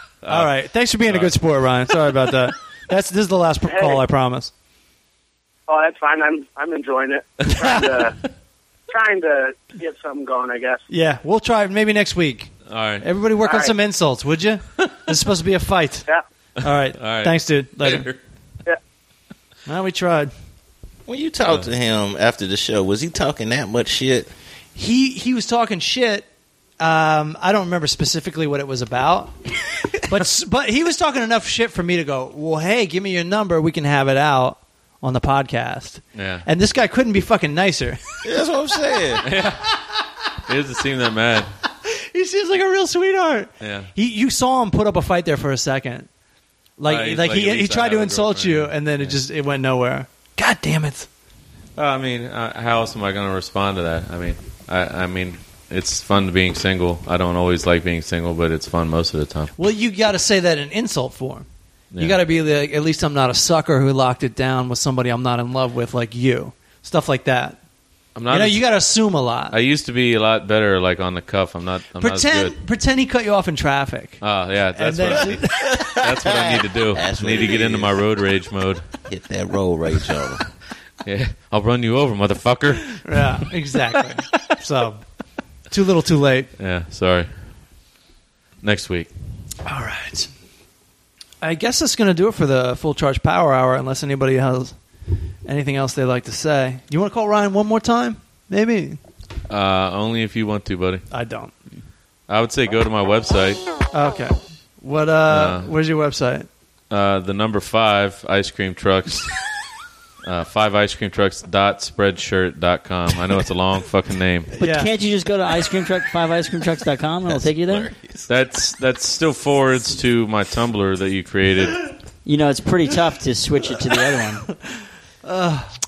All right. Thanks for being a good sport, Ryan. Sorry about that. That's This is the last p- call, I promise. Oh, that's fine. I'm I'm enjoying it. trying to trying to get something going, I guess. Yeah, we'll try maybe next week. All right. Everybody work All on right. some insults, would you? this is supposed to be a fight. Yeah. All right. All right. Thanks, dude. Later. Now we tried. When you talked to him after the show, was he talking that much shit? he he was talking shit. Um, I don't remember specifically what it was about, but s- but he was talking enough shit for me to go. Well, hey, give me your number. We can have it out on the podcast. Yeah. And this guy couldn't be fucking nicer. Yeah, That's what I'm saying. He doesn't seem that mad. he seems like a real sweetheart. Yeah. He you saw him put up a fight there for a second. Like Right, he's like, like, he at he least I tried have to a insult you, girlfriend. and then it just it went nowhere. God damn it! Uh, I mean, uh, how else am I going to respond to that? I mean, I, I mean, it's fun being single. I don't always like being single, but it's fun most of the time. Well, you got to say that in insult form. Yeah. You got to be like, at least I'm not a sucker who locked it down with somebody I'm not in love with, like you. Stuff like that. I'm you know, as- you got to assume a lot. I used to be a lot better, like on the cuff. I'm not. I'm not as good. pretend, pretend he cut you off in traffic. Oh yeah, that's then- what I need. That's what I need to do. That's I what need to it get into is. my road rage mode. Hit that roll rage on him. Yeah, I'll run you over, motherfucker. Yeah, exactly. so, too little, too late. Yeah, sorry. Next week. All right. I guess that's going to do it for the full charge power hour, unless anybody has anything else they'd like to say. You want to call Ryan one more time? Maybe. Uh, only if you want to, buddy. I don't. I would say go to my website, Okay. What? Uh, Uh, where's your website? uh, the number five ice cream trucks, uh, five ice cream trucks dot spreadshirt dot com. I know it's a long fucking name. But Yeah. can't you just go to ice cream truck, five ice cream trucks.com and it'll take you there? That's that's still forwards to my Tumblr that you created. You know, it's pretty tough to switch it to the other one.